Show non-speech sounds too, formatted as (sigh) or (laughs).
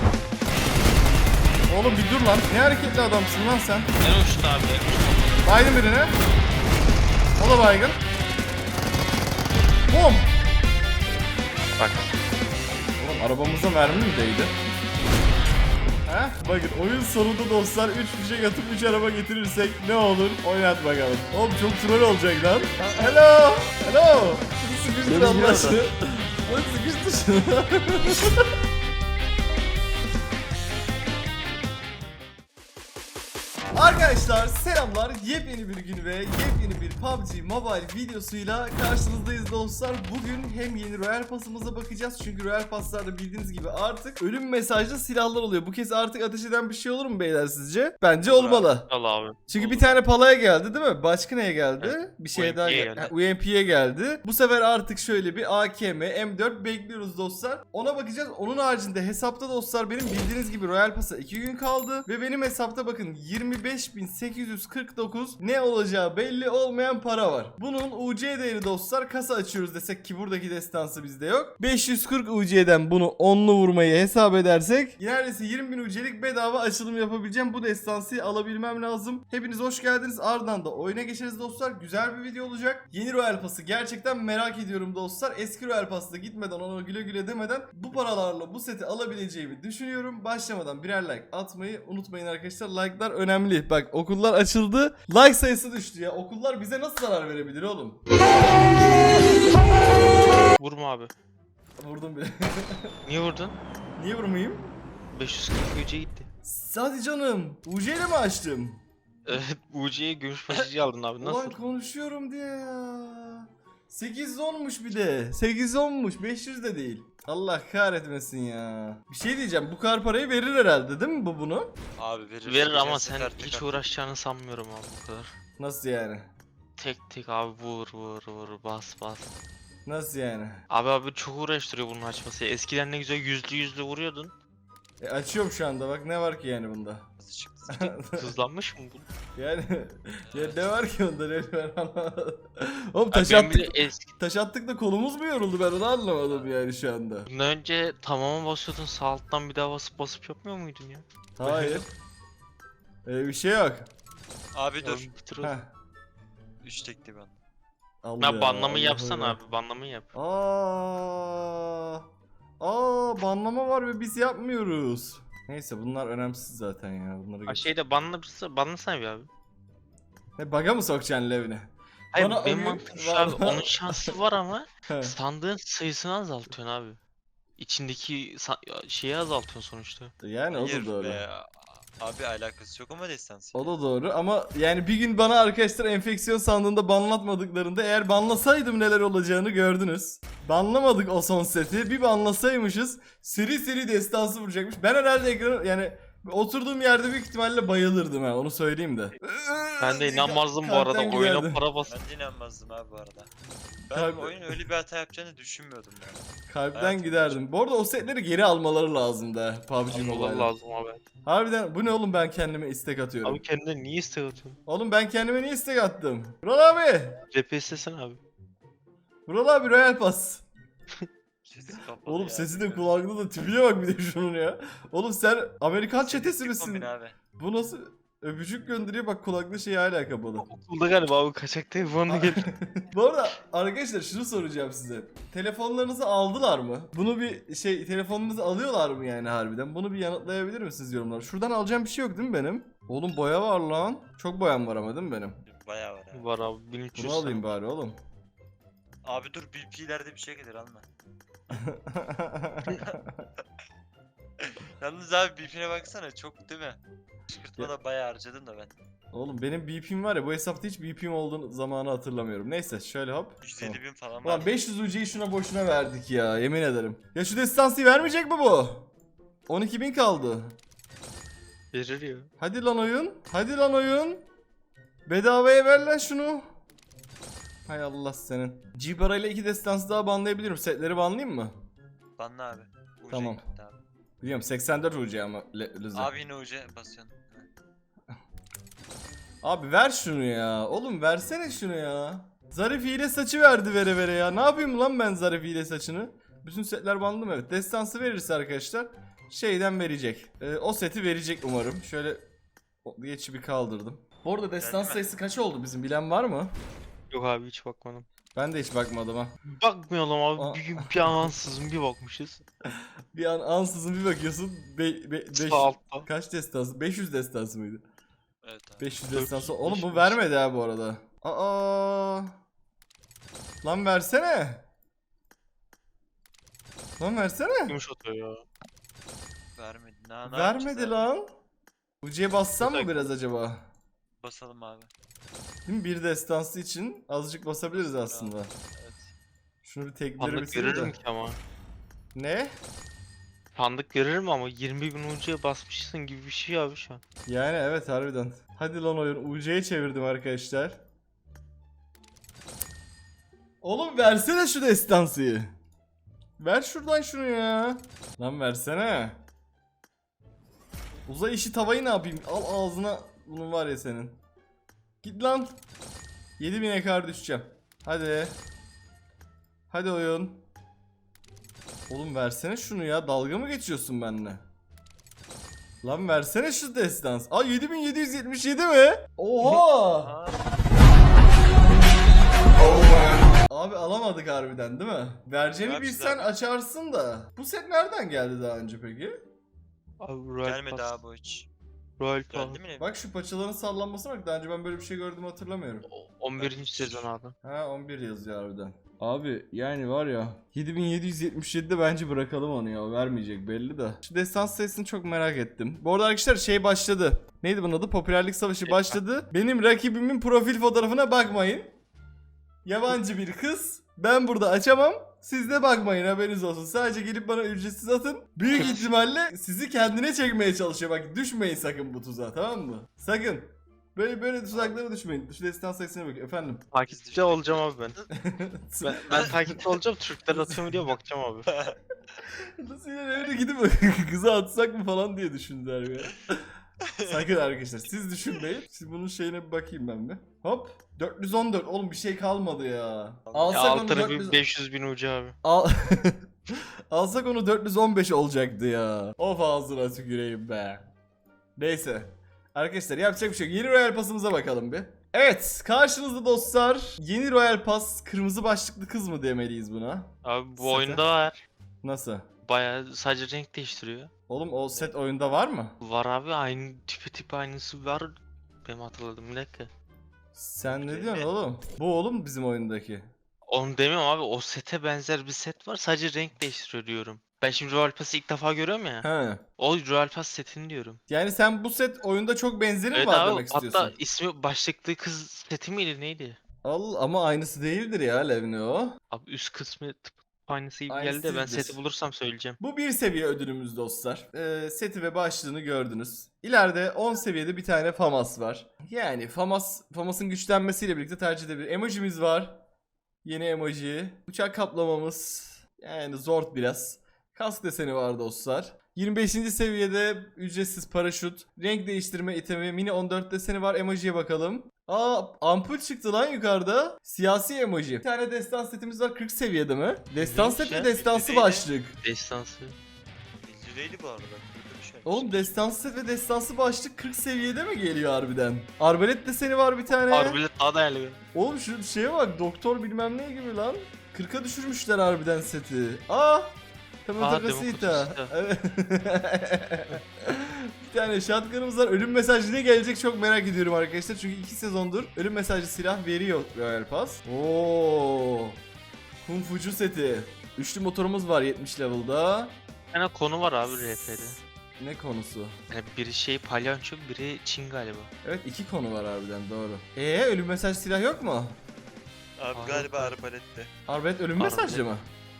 Oğlum bir dur lan. Ne hareketli adamsın lan sen. En uçtu abi. Baygın birine. O da baygın. Bom. Bak. Oğlum arabamıza mermi mi değdi? Heh, bakın oyun sonunda dostlar 3 fişek atıp 3 araba getirirsek ne olur oynat bakalım. Oğlum çok troll olacak lan. Hello, hello. Allah yiyor aşkına. Lan sıkıştır şunu. Arkadaşlar selamlar. Yepyeni bir gün ve yepyeni bir PUBG Mobile videosuyla karşınızdayız dostlar. Bugün hem yeni Royal Pass'ımıza bakacağız. Çünkü Royal Pass'larda bildiğiniz gibi artık ölüm mesajlı silahlar oluyor. Bu kez artık ateş eden bir şey olur mu beyler sizce? Bence olmalı. Al abi. Çünkü bir tane palaya geldi değil mi? Başka neye geldi? Bir şeye daha geldi. UMP'ye geldi. Bu sefer artık şöyle bir AKM, M4 bekliyoruz dostlar. Ona bakacağız. Onun haricinde hesapta dostlar benim bildiğiniz gibi Royal Pass'a 2 gün kaldı. Ve benim hesapta bakın 25.849 ne olacağı belli olmayan para var. Bunun UC değeri dostlar kasa açıyoruz desek ki buradaki destansı bizde yok. 540 UC'den bunu 10'lu vurmayı hesap edersek neredeyse 20.000 UC'lik bedava açılım yapabileceğim. Bu destansıyı alabilmem lazım. Hepiniz hoş geldiniz. Ardından da oyuna geçeriz dostlar. Güzel bir video olacak. Yeni Royal Pass'ı gerçekten merak ediyorum dostlar. Eski Royal Pass'ta gitmeden ona güle güle demeden bu paralarla bu seti alabileceğimi düşünüyorum. Başlamadan birer like atmayı unutmayın arkadaşlar. Like'lar önemli. Bak okullar açıldı. Like sayısı düştü ya. Okullar bize nasıl zarar verebilir oğlum? Vurma abi. Vurdum bile. (laughs) Niye vurdun? Niye vurmayayım? 540 UC gitti. Hadi canım. UC ile mi açtım? (laughs) Evet UC'ye gümüş pasajı aldın abi. Nasıl? Ulan konuşuyorum diye ya. 8 olmuş bir de. 8 olmuş. 500 de değil. Allah kahretmesin ya. Bir şey diyeceğim. Bu kar parayı verir herhalde değil mi bu bunu? Abi verir. Verir ama sen hiç uğraşacağını sanmıyorum abi bu kadar. Nasıl yani? Tek tek abi vur vur vur bas bas. Nasıl yani? Abi abi çok uğraştırıyor bunun açması. Eskiden ne güzel yüzlü yüzlü vuruyordun. E açıyorum şu anda bak ne var ki yani bunda? Nasıl çıktı? (laughs) Hızlanmış mı bu? yani ya ne var ki bunda ne var anlamadım. Oğlum Abi taş bile attık, eski taş attık da kolumuz mu yoruldu ben onu anlamadım yani şu anda. Bundan önce tamama basıyordun sağ alttan bir daha basıp basıp yapmıyor muydun ya? Hayır. Öyle bir şey yok. Abi Ya dur. bitir o. Heh. Üç tekli ben. Allah Ya banlamayı Allah yapsana Allah. abi banlamayı yap. Aa, aa banlama var ve biz yapmıyoruz. Neyse bunlar önemsiz zaten ya. Bunları Ha geç. şeyde banla banlasana bir abi. Ne baga mı sokacaksın levine? Hayır Bana benim mantığım şu abi Vallahi- onun (laughs) şansı var ama He. sandığın sayısını azaltıyorsun abi. İçindeki sa- şeyi azaltıyorsun sonuçta. yani o da Hayır doğru. be. Abi alakası yok ama destansı. O da doğru ama yani bir gün bana arkadaşlar enfeksiyon sandığında banlatmadıklarında eğer banlasaydım neler olacağını gördünüz. Banlamadık o son seti. Bir banlasaymışız seri seri destansı vuracakmış. Ben herhalde ekranı yani oturduğum yerde büyük ihtimalle bayılırdım ha onu söyleyeyim de. Ben de inanmazdım bu arada Kalpten oyuna giderdi. para bas. Ben de inanmazdım abi bu arada. Ben Kalp- oyun öyle bir hata yapacağını düşünmüyordum yani. Kalpten Hayatım giderdim. Bu arada o setleri geri almaları lazım da PUBG Almaları Mobile'da. lazım abi. Harbiden bu ne oğlum ben kendime istek atıyorum. Abi kendine niye istek atıyorsun? Oğlum ben kendime niye istek attım? Vural abi. Rap istesene abi. Vural abi Royal Pass. Sesi kapalı Oğlum ya. sesi de kulağında da tipine bak bir de şunun ya. Oğlum sen Amerikan çetesi Sesi misin? kombin abi. Bu nasıl öpücük gönderiyor bak kulaklığı şey hala kapalı. (laughs) Okulda galiba abi kaçak telefonla gel. (laughs) Bu arada arkadaşlar şunu soracağım size. Telefonlarınızı aldılar mı? Bunu bir şey telefonunuzu alıyorlar mı yani harbiden? Bunu bir yanıtlayabilir misiniz yorumlar? Şuradan alacağım bir şey yok değil mi benim? Oğlum boya var lan. Çok boyam var ama değil mi benim? Bayağı var abi. Var abi 1300 Bunu alayım bari oğlum. Abi dur BP'lerde bir şey gelir alma. (laughs) Yalnız abi BP'ne baksana çok değil mi? Kışkırtmada bayağı harcadım da ben. Oğlum benim BP'm var ya bu hesapta hiç BP'm olduğunu zamanı hatırlamıyorum. Neyse şöyle hop. 150 Tamam. bin falan var. Ulan 500 UC'yi şuna boşuna verdik ya yemin ederim. Ya şu destansıyı vermeyecek mi bu? 12.000 kaldı. Verir ya. Hadi lan oyun. Hadi lan oyun. Bedavaya ver lan şunu. Hay Allah senin. G parayla iki destansı daha banlayabilirim. Setleri banlayayım mı? Banla abi. UC Tamam. Biliyorum 84 UC ama Lüze. Abi yine UC basıyorsun. (laughs) Abi ver şunu ya. Oğlum versene şunu ya. Zarif hile saçı verdi vere vere ya. Ne yapayım lan ben Zarif hile saçını? Bütün setler bandı mı? Evet. Destansı verirse arkadaşlar şeyden verecek. Ee, o seti verecek umarım. Şöyle geçi bir kaldırdım. Bu arada destans sayısı kaç oldu bizim bilen var mı? Yok abi hiç bakmadım. Ben de hiç bakmadım ha. Bakmayalım abi. Aa. Bir gün bir an ansızın bir bakmışız. (laughs) Bir an ansızın bir bakıyorsun. Be, be, beş- Sağ altta. kaç destansı? 500 destansı mıydı? Evet abi. 500 Dört- destansı. Oğlum bu 500. vermedi ha bu arada. Aa. Lan versene. Lan versene. Gümüş atıyor ya. Vermedi. Ne, ne Vermedi lan. Ucuya bassam mı biraz acaba? Basalım abi. Değil mi? Bir destansı için azıcık basabiliriz aslında. Evet. Şunu bir tekleri Sandık bitireyim veririm de. ki ama. Ne? Sandık veririm ama 20 bin ucuya basmışsın gibi bir şey abi şu an. Yani evet harbiden. Hadi lan oyun. UC'ye çevirdim arkadaşlar. Oğlum versene şu destansıyı. Ver şuradan şunu ya. Lan versene. Uzay işi tavayı ne yapayım? Al ağzına bunun var ya senin. Git lan. 7000 ekar düşeceğim. Hadi. Hadi oyun. Oğlum versene şunu ya. Dalga mı geçiyorsun benimle? Lan versene şu destans. Aa 7777 mi? Oha! Abi alamadık harbiden değil mi? Vereceğini bilsen açarsın da. Bu set nereden geldi daha önce peki? Abi gelmedi abi bu hiç. Royal. Geldi mi ne? Bak şu paçaların sallanmasına bak. Daha önce ben böyle bir şey gördüm hatırlamıyorum. O- 11. sezon abi. Ha 11 yazıyor harbiden. Abi yani var ya 7777'de bence bırakalım onu ya vermeyecek belli de. Şu destans sayısını çok merak ettim. Bu arada arkadaşlar şey başladı. Neydi bunun adı? Popülerlik savaşı başladı. Benim rakibimin profil fotoğrafına bakmayın. Yabancı bir kız. Ben burada açamam. Siz de bakmayın haberiniz olsun. Sadece gelip bana ücretsiz atın. Büyük (laughs) ihtimalle sizi kendine çekmeye çalışıyor. Bak düşmeyin sakın bu tuzağa tamam mı? Sakın. Böyle böyle tuzaklara düşmeyin. Şu destan sayısına bak efendim. Takipçi olacağım abi ben. (laughs) ben. Ben takipçi olacağım. Türkler atıyor mu diye bakacağım abi. (laughs) Nasıl yine öyle gidip kıza atsak mı falan diye düşündüler ya. (laughs) Sakın arkadaşlar siz düşünmeyin. Siz bunun şeyine bir bakayım ben bir. Hop. 414 oğlum bir şey kalmadı ya. Ya Alsak alt onu tarafı 400... 500 bin ucu abi. Al... (laughs) Alsak onu 415 olacaktı ya. Of ağzına tüküreyim be. Neyse. Arkadaşlar yapacak bir şey yok. Yeni Royal Pass'ımıza bakalım bir. Evet karşınızda dostlar yeni Royal Pass kırmızı başlıklı kız mı demeliyiz buna? Abi bu Sete. oyunda var. Nasıl? Bayağı sadece renk değiştiriyor. Oğlum o set oyunda var mı? Var abi aynı tipi tipi aynısı var. Benim hatırladığım bir dakika. Sen ne diyorsun oğlum? Bu oğlum bizim oyundaki. Onu demiyorum abi o sete benzer bir set var sadece renk değiştiriyor diyorum. Ben şimdi Royal Pass'ı ilk defa görüyorum ya. He. O Royal Pass setini diyorum. Yani sen bu set oyunda çok benzeri mi Evet var abi demek istiyorsun? hatta ismi başlıklı kız seti miydi neydi? Al ama aynısı değildir ya Levni o. Abi üst kısmı tıp aynısı Aynısı geldi de ben seti bulursam söyleyeceğim. Bu bir seviye ödülümüz dostlar. Ee, seti ve başlığını gördünüz. İleride 10 seviyede bir tane FAMAS var. Yani FAMAS, FAMAS'ın güçlenmesiyle birlikte tercih edebilir. Emojimiz var. Yeni emoji. Uçak kaplamamız. Yani zor biraz. Kask deseni var dostlar. 25. seviyede ücretsiz paraşüt, renk değiştirme itemi, mini 14 deseni var. Emojiye bakalım. Aa ampul çıktı lan yukarıda. Siyasi emoji. Bir tane destan setimiz var 40 seviyede mi? Destan set ve ya? destansı başlık. Destansı. Değildi bu arada. Şey. Oğlum destansı set ve destansı başlık 40 seviyede mi geliyor harbiden? Arbalet deseni var bir tane. Arbelet daha değerli. Oğlum şu şeye bak doktor bilmem ne gibi lan. 40'a düşürmüşler harbiden seti. Aa! Tamam Aa, takasıyla. Demokrasita. Evet. bir tane shotgun'ımız var. Ölüm mesajı ne gelecek çok merak ediyorum arkadaşlar. Çünkü 2 sezondur ölüm mesajı silah veriyor Royal Pass. Oo! Kung Fucu seti. Üçlü motorumuz var 70 level'da. Bir tane konu var abi RP'de. Ne konusu? Yani biri şey palyaço biri Çin galiba. Evet iki konu var harbiden doğru. Ee ölüm mesaj silah yok mu? Abi Aa, galiba arbalette. Arbelet ölüm mesajlı mı?